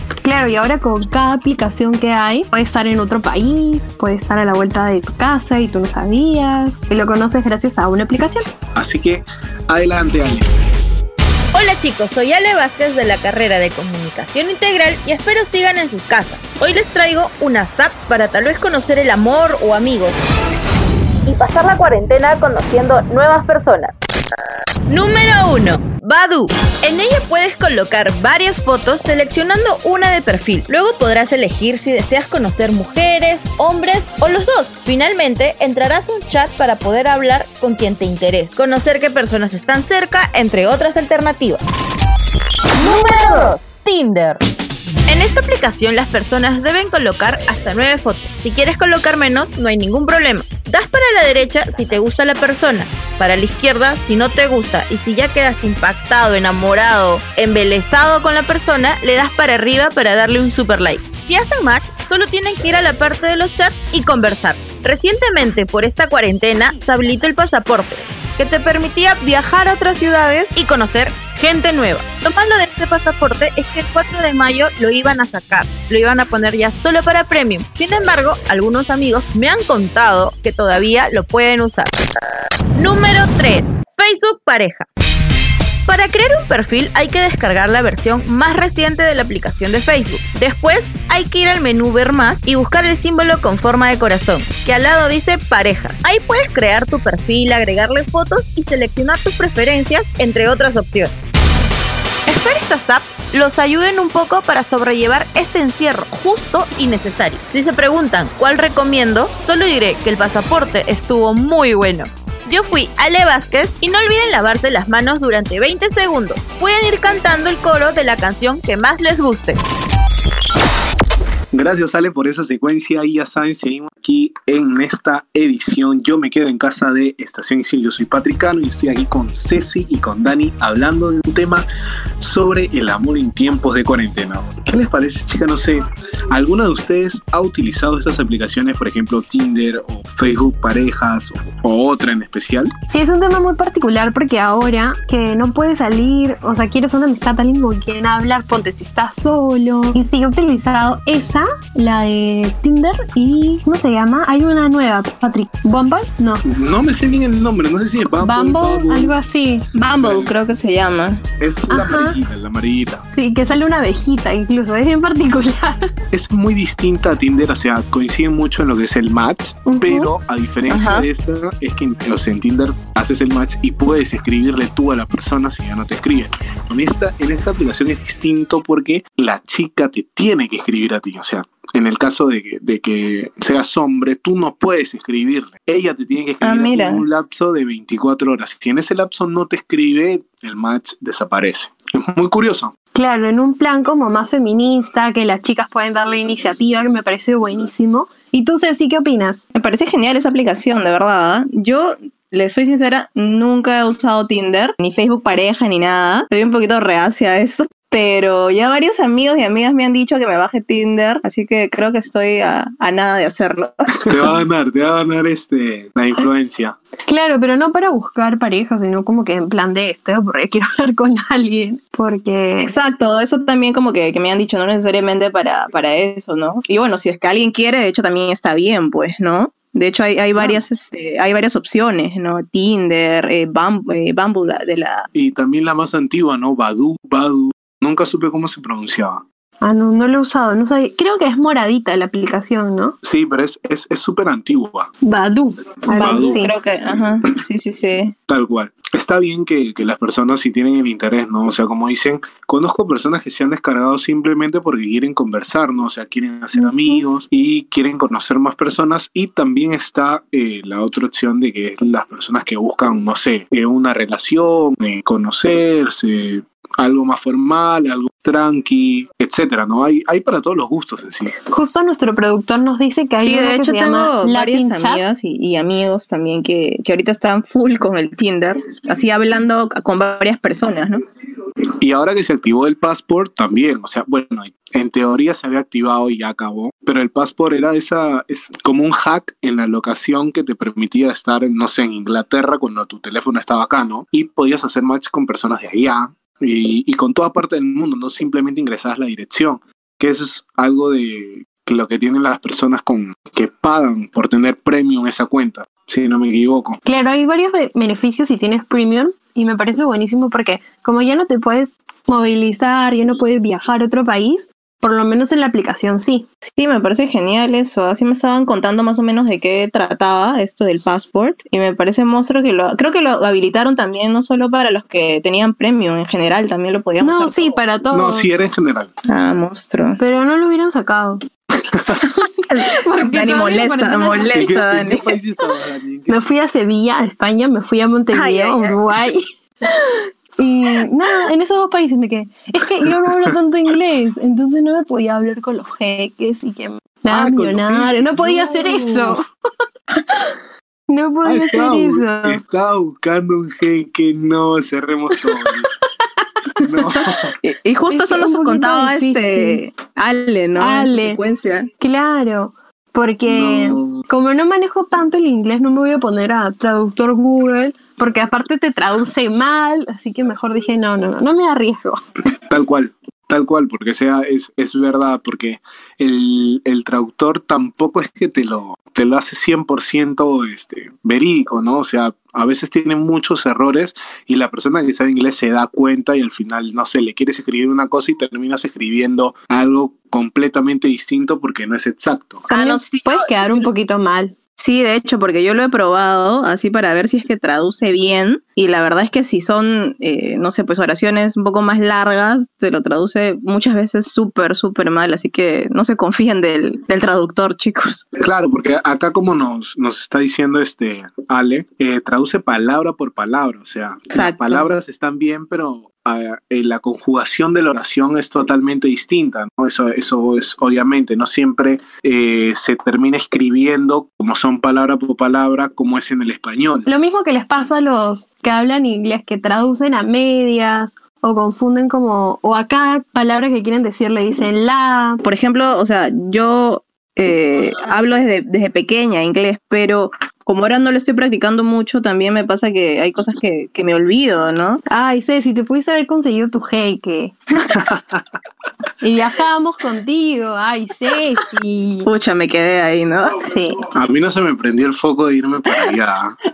Claro, y ahora con cada aplicación que hay, puede estar en otro país, puede estar a la vuelta de tu casa y tú no sabías, y lo conoces gracias a una aplicación. Así que, adelante, Ale. Hola chicos, soy Ale Vázquez de la carrera de Comunicación Integral y espero sigan en sus casas. Hoy les traigo unas apps para tal vez conocer el amor o amigos y pasar la cuarentena conociendo nuevas personas. Número 1. Badu. En ella puedes colocar varias fotos seleccionando una de perfil. Luego podrás elegir si deseas conocer mujeres, hombres o los dos. Finalmente, entrarás a un chat para poder hablar con quien te interese, conocer qué personas están cerca, entre otras alternativas. Número 2. Tinder. En esta aplicación las personas deben colocar hasta 9 fotos. Si quieres colocar menos, no hay ningún problema. Das para la derecha si te gusta la persona, para la izquierda si no te gusta y si ya quedas impactado, enamorado, embelesado con la persona, le das para arriba para darle un super like. Si hacen match, solo tienen que ir a la parte de los chats y conversar. Recientemente, por esta cuarentena, se habilitó el pasaporte, que te permitía viajar a otras ciudades y conocer gente nueva. Lo malo de este pasaporte es que el 4 de mayo lo iban a sacar, lo iban a poner ya solo para premium. Sin embargo, algunos amigos me han contado que todavía lo pueden usar. Número 3. Facebook Pareja. Para crear un perfil hay que descargar la versión más reciente de la aplicación de Facebook. Después hay que ir al menú Ver más y buscar el símbolo con forma de corazón, que al lado dice pareja. Ahí puedes crear tu perfil, agregarle fotos y seleccionar tus preferencias, entre otras opciones. Espero estas apps los ayuden un poco para sobrellevar este encierro justo y necesario. Si se preguntan cuál recomiendo, solo diré que el pasaporte estuvo muy bueno. Yo fui Ale Vázquez y no olviden lavarse las manos durante 20 segundos. Pueden ir cantando el coro de la canción que más les guste. Gracias, Ale, por esa secuencia. Y ya saben, seguimos aquí en esta edición. Yo me quedo en casa de Estación Isil. Yo soy Patricano y estoy aquí con Ceci y con Dani hablando de un tema sobre el amor en tiempos de cuarentena. ¿Qué les parece, chica? No sé, ¿alguna de ustedes ha utilizado estas aplicaciones, por ejemplo, Tinder o Facebook Parejas o, o otra en especial? Sí, es un tema muy particular porque ahora que no puedes salir, o sea, quieres una amistad, alguien con quien hablar, ponte si estás solo. Y sí, he utilizado esa, la de Tinder y, ¿cómo se llama? Hay una nueva, Patrick. ¿Bumble? No. No me sé bien el nombre, no sé si es Bumble, Bumble, algo así. Bumble creo que se llama. Es la Ajá. amarillita, la amarillita. Sí, que sale una abejita incluso. es bien particular. Es muy distinta a Tinder, o sea, coinciden mucho en lo que es el match, pero a diferencia Ajá. de esta, es que o sea, en Tinder haces el match y puedes escribirle tú a la persona si ya no te escribe. En esta, en esta aplicación es distinto porque la chica te tiene que escribir a ti, o sea, en el caso de que, de que seas hombre, tú no puedes escribirle. Ella te tiene que escribir Ah, mira. en un lapso de 24 horas. Si en ese lapso no te escribe, el match desaparece. Es muy curioso. Claro, en un plan como más feminista, que las chicas pueden darle iniciativa, que me parece buenísimo. ¿Y tú, Ceci, qué opinas? Me parece genial esa aplicación, de verdad. ¿ah? Yo, le soy sincera, nunca he usado Tinder, ni Facebook pareja, ni nada. Estoy un poquito reacia a eso. Pero ya varios amigos y amigas me han dicho que me baje Tinder, así que creo que estoy a, a nada de hacerlo. Te va a ganar, te va a ganar este, la influencia. Claro, pero no para buscar pareja, sino como que en plan de esto, porque quiero hablar con alguien, porque... Exacto, eso también como que, que me han dicho, no necesariamente para, para eso, ¿no? Y bueno, si es que alguien quiere, de hecho también está bien, pues, ¿no? De hecho, hay, hay varias, este, hay varias opciones, ¿no? Tinder, eh, Bumble, eh, Bumble de la, Y también la más antigua, ¿no? Badu, Badu. Nunca supe cómo se pronunciaba. Ah, no, no lo he usado, no sabía. Creo que es moradita la aplicación, ¿no? Sí, pero es es es súper antigua, Badu. Badoo. así. creo que, ajá, sí, sí, sí. tal cual. Está bien que, que las personas si tienen el interés, ¿no? O sea, como dicen, conozco personas que se han descargado simplemente porque quieren conversar, ¿no? O sea, quieren hacer amigos y quieren conocer más personas. Y también está eh, la otra opción de que es las personas que buscan, no sé, eh, una relación, eh, conocerse, algo más formal, algo tranqui, etcétera, ¿no? Hay, hay para todos los gustos en sí. Justo nuestro productor nos dice que hay Sí, uno de que hecho se llama tengo Latin varias Chat. amigas y, y amigos también que, que ahorita están full con el Tinder, así hablando con varias personas, ¿no? Y ahora que se activó el passport también, o sea, bueno, en teoría se había activado y ya acabó, pero el passport era esa, es como un hack en la locación que te permitía estar, no sé, en Inglaterra cuando tu teléfono estaba acá, ¿no? Y podías hacer match con personas de allá y, y con toda parte del mundo, no simplemente ingresabas la dirección, que eso es algo de lo que tienen las personas con que pagan por tener premium esa cuenta, si no me equivoco. Claro, hay varios be- beneficios si tienes premium y me parece buenísimo porque como ya no te puedes movilizar, ya no puedes viajar a otro país, por lo menos en la aplicación sí. Sí, me parece genial eso. Así me estaban contando más o menos de qué trataba esto del passport y me parece monstruo que lo creo que lo habilitaron también no solo para los que tenían premium, en general también lo podíamos No, sí, todos. para todo. No, sí era en general. Ah, monstruo. Pero no lo hubieran sacado. Dani molesta, la cuarentena- ¿En qué, molesta, Dani. país estabas, Dani? ¿En qué Me fui a Sevilla, a España, me fui a Montevideo, Ay, ay, ay. Uruguay. Y nada, en esos dos países me quedé. Es que yo no hablo tanto inglés, entonces no me podía hablar con los jeques y que me Ah, millonario. No podía no. hacer eso. No Ah, podía hacer estaba, eso. estaba buscando un jeque, no, cerremos todo. No. Y, y justo Es eso nos contaba difícil. este Ale, ¿no? En su Ale. secuencia. Claro, porque No. Como no manejo tanto el inglés, no me voy a poner a traductor Google, porque aparte te traduce mal, así que mejor dije, no, no, no, no me arriesgo. Tal cual, tal cual, porque sea, es, es verdad, porque el, el traductor tampoco es que te lo, te lo hace 100% este, verídico, ¿no? O sea, a veces tiene muchos errores y la persona que sabe inglés se da cuenta y al final, no sé, le quieres escribir una cosa y terminas escribiendo algo completamente distinto porque no es exacto. También puedes quedar un poquito mal. Sí, de hecho, porque yo lo he probado así para ver si es que traduce bien y la verdad es que si son, eh, no sé, pues oraciones un poco más largas, te lo traduce muchas veces súper, súper mal, así que no se confíen del, del traductor, chicos. Claro, porque acá como nos, nos está diciendo este Ale, eh, traduce palabra por palabra, o sea, las palabras están bien, pero eh, la conjugación de la oración es totalmente distinta, ¿no? Eso, eso es obviamente, no siempre eh, se termina escribiendo como son palabra por palabra, como es en el español. Lo mismo que les pasa a los que hablan inglés, que traducen a medias o confunden como, o acá palabras que quieren decir le dicen la. Por ejemplo, o sea, yo eh, hablo desde, desde pequeña inglés, pero como ahora no lo estoy practicando mucho, también me pasa que hay cosas que, que me olvido, ¿no? Ay, Ceci, te pudiste haber conseguido tu jeque. Y viajábamos contigo. Ay, Ceci. Pucha, me quedé ahí, ¿no? Sí. A mí no se me prendió el foco de irme para allá.